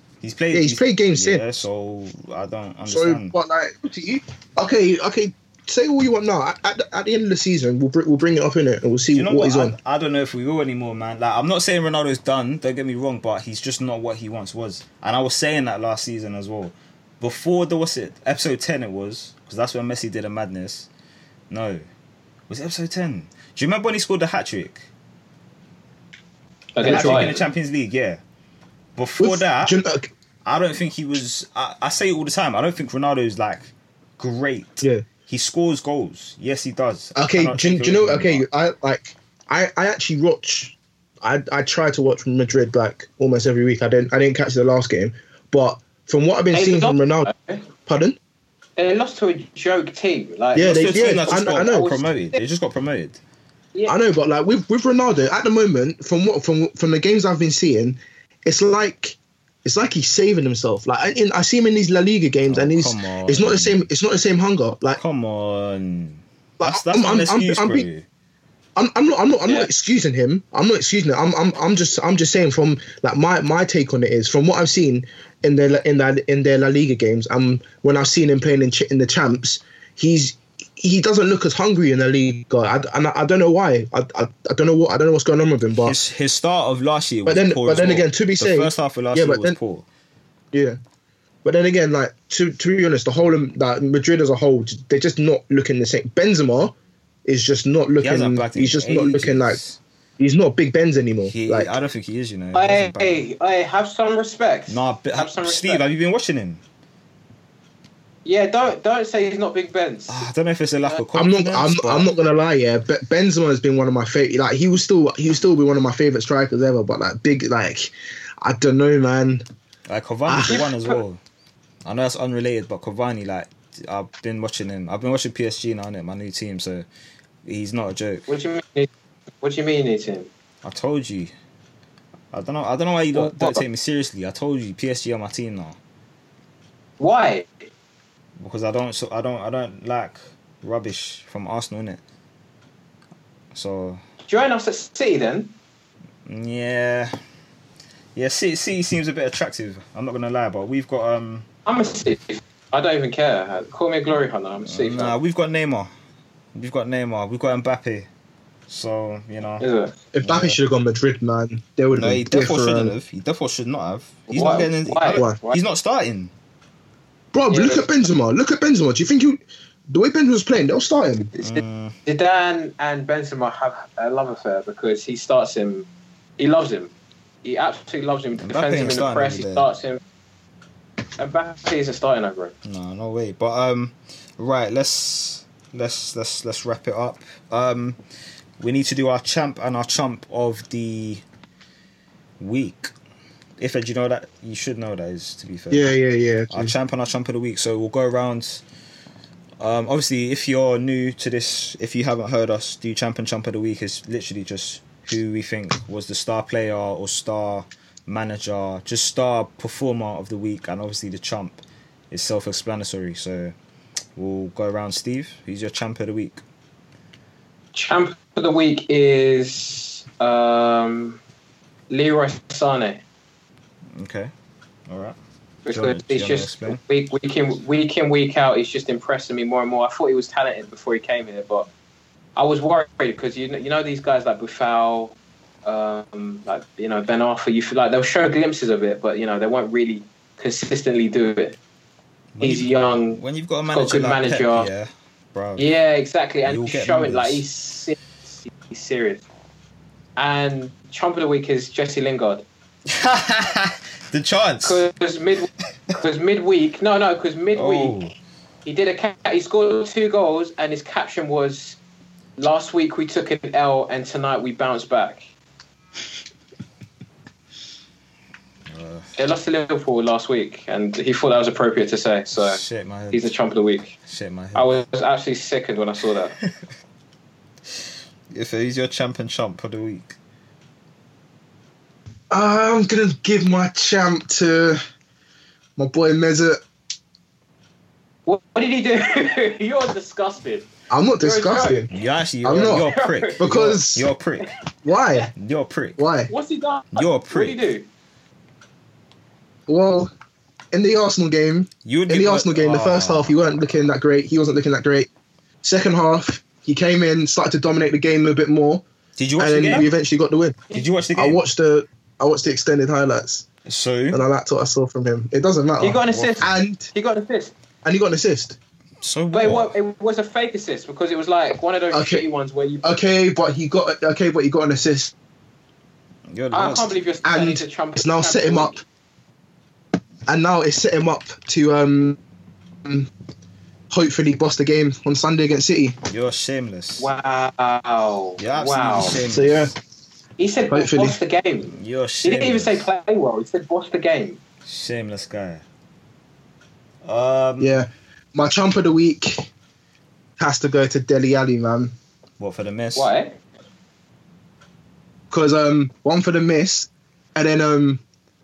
He's played. Yeah, he's played games Yeah, so I don't So, understand. but like, to you- okay, okay. Say all you want now. At, at, the- at the end of the season, we'll br- we'll bring it up in it and we'll see Do you know what, what? he's on. I, I don't know if we will anymore, man. Like, I'm not saying Ronaldo's done. Don't get me wrong, but he's just not what he once was. And I was saying that last season as well. Before the what's it episode ten? It was because that's when Messi did a madness. No, was it episode ten? Do you remember when he scored the hat trick? The hat trick Against in the Brighton. Champions League, yeah. Before that, Do you know- okay, I don't think he was. I, I say it all the time. I don't think Ronaldo's like great. Yeah. He scores goals. Yes, he does. I okay. cannot Do, you- take do you away know? from him, Okay, but I like, I I actually watch. I I try to watch Madrid like almost every week. I didn't I didn't catch the last game, but from what I've been Hey, seeing from Ronaldo, Ronaldo. pardon. They lost to a joke team. Like, Yeah, they- it's your team yeah, that just I- I got know. promoted. They just got promoted. I know, but like with with Ronaldo at the moment, from what from from the games I've been seeing, it's like It's like he's saving himself. Like I, in, I see him in these La Liga games, Oh, and he's come on. it's not the same. It's not the same hunger. Like, Come on. like That's, that's I'm, not I'm, an excuse, I'm, I'm, bro. be- I'm, I'm not. I'm not. I'm Yeah. not excusing him. I'm not excusing. Him. I'm. I'm. I'm just. I'm just saying from like my my take on it is from what I've seen in their in their in their La Liga games. Um, when I've seen him playing in ch- in the champs, he's he doesn't look as hungry in the league. I, and I, I don't know why. I, I, I don't know what I don't know what's going on with him. But his, his start of last year was But then- poor but as then well. again, to be the safe- first half of last yeah, year but was then- poor. yeah, but then again, like to to be honest, the whole like, Madrid as a whole, they're just not looking the same. Benzema is just not He hasn't looking. blacked He's in just not looking like ages. he's not Big Benz anymore. He, like I don't think he is. You know. He Hey, hasn't blacked in- hey, hey, have some respect. Nah, but, uh, have some Steve, respect. have you been watching him? Yeah, don't don't say he's not Big Ben's. Ah, I don't know if it's a lack of I'm confidence. not. I'm, but I'm not gonna lie. Yeah, but Benzema has been one of my favorite. Like he was still. He will still be one of my favorite strikers ever. But like big. Like I don't know, man. Like Cavani's the Ah. one as well. I know that's unrelated, but Cavani, like, I've been watching him. I've been watching PSG now, innit? My new team, so he's not a joke. What do you mean? What do you mean it's him? I told you. I don't know. I don't know why you don't, What- don't what- take me seriously. I told you PSG are my team now Why? because I don't. So I don't. I don't like rubbish from Arsenal, innit? So Join us at City then. yeah, yeah. C C seems a bit attractive. I'm not gonna lie, but we've got um. I'm a City. fan. I don't even care. Call me a glory hunter. I'm a City. fan. Nah, we've got Neymar. We've got Neymar. We've got Mbappe. So you know. Is it? If Mbappe should have gone Madrid, man, there would No, have been he therefore shouldn't different. have. He therefore should not have. He's Why? not getting. Why? I don't- Why? He's not starting. Bro, Yeah, look but- at Benzema. Look at Benzema. Do you think you? The way Benzema's playing, they'll start him. Zidane and Benzema have a love affair because he starts him. He loves him. He absolutely loves him. Defends ain't him in the starting press. every He day. starts him. And Mbappe isn't starting over him. No, no way. But um, right. Let's let's let's let's wrap it up. Um, we need to do our champ and our chump of the week. If do you know that you should know that is to be fair. Yeah, yeah, yeah. our champ and our champ of the week. So we'll go around. Um, obviously, if you're new to this, if you haven't heard us do champ and champ of the week, is literally just who we think was the star player or star manager, just star performer of the week, and obviously the champ is self-explanatory. So we'll go around. Steve, who's your champ of the week? Champ of the week is um, Leroy Sane. Okay, all right. Do you wanna- because do you he's wanna just explain? week, week in week in week out. He's just impressing me more and more. I thought he was talented before he came here, but I was worried because you know, you know these guys like Buffal, um, like you know Ben Arthur. You feel like they'll show glimpses of it, but you know they won't really consistently do it. He's young. When you've got a got manager a good like Pep, manager. yeah, bro. Yeah, exactly, and You'll he's get showing like numbers. he's serious. he's serious. And champ of the week is Jesse Lingard. the chance. Because mid, because midweek, no, no, because midweek, Oh. he did a ca He scored two goals, and his caption was, "Last week we took an L, and tonight we bounced back." Uh, They lost to Liverpool last week, and he thought that was appropriate to say. So Shit, my head. he's the chump of the week. Shit, my head. I was actually sickened when I saw that. If he's your champ and chump of the week. Ah, I'm gonna give my champ to my boy Mesut. What, what did he do? You're disgusted. I'm not You're a disgusting. You're actually you're, I'm not. you're a prick. Because- you're, you're a prick. Why? You're a prick. Why? What's he done? You're a What did prick. he do? Well, in the Arsenal game, You would in give the a- Arsenal game, the first Ah. half he weren't looking that great. He wasn't looking that great. Second half, he came in, started to dominate the game a bit more, Did you watch and the then we game? eventually got the win. Did you watch the I game? watched the I watched the extended highlights, and So I liked what I saw from him. It doesn't matter. He Oh, got an assist. and He got an assist. and he got an assist. so But it was, what? it was a fake assist because it was like one of those Okay. shitty ones where you. Okay, but he got okay, but he got an assist, You're the I worst. can't believe you're and saying to Trump. it's now Trump- set him up. And now it's set him up to um, um, hopefully boss the game on Sunday against City. You're shameless. Wow. You're absolutely wow. shameless. So yeah, He said, Hopefully. "What's the game?" You're shameless. He didn't even say play well. He said, "What's the game?" shameless guy. Um, yeah. My chump of the week has to go to Deli Ali, man. What for the miss? Why? because um, one for the miss, and then um,